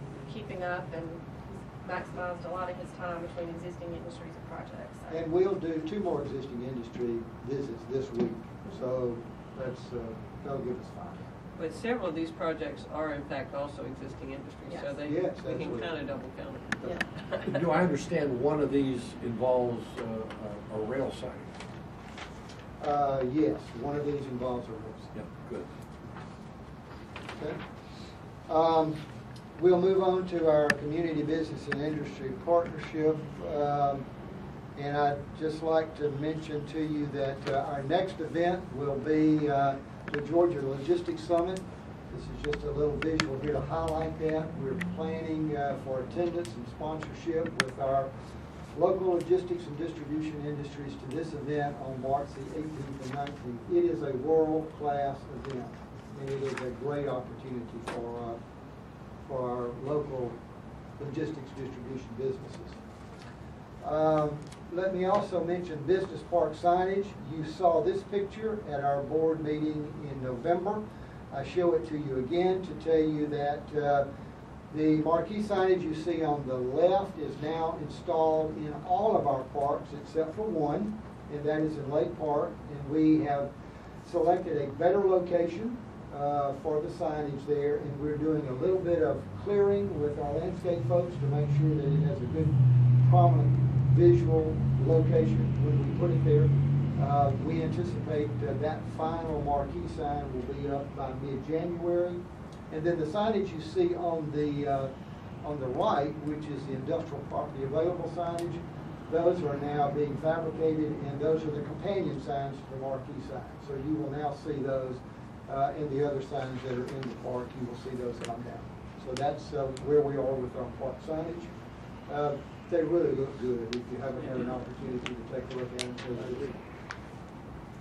keeping up and maximized a lot of his time between existing industries and projects. So. And we'll do two more existing industry visits this week, so that's, uh, that'll give us five. But several of these projects are in fact also existing industries, so Yes. they, Yes, we can absolutely. kind of double count. Yeah. Do I understand one of these involves uh, a a rail siding? Uh, yes, one of these involves a risk. Yeah, good. Okay. Um, We'll move on to our community business and industry partnership. Um, And I'd just like to mention to you that uh, our next event will be uh, the Georgia Logistics Summit. This is just a little visual here to highlight that. We're planning uh, for attendance and sponsorship with our local logistics and distribution industries to this event on March the 18th and 19th. It is a world-class event, and it is a great opportunity for, uh, for our local logistics distribution businesses. Um, Let me also mention business park signage. You saw this picture at our board meeting in November. I show it to you again to tell you that uh, the marquee signage you see on the left is now installed in all of our parks except for one, and that is in Lake Park. And we have selected a better location uh, for the signage there, and we're doing a little bit of clearing with our landscape folks to make sure that it has a good prominent visual location when we put it there. Uh, We anticipate that that final marquee sign will be up by mid-January. And then the signage you see on the, uh, on the right, which is the industrial property available signage, those are now being fabricated, and those are the companion signs to the marquee sign. So you will now see those, uh, and the other signs that are in the park, you will see those come down. So that's uh, where we are with our park signage. They really look good, if you haven't had an opportunity to take a look at them.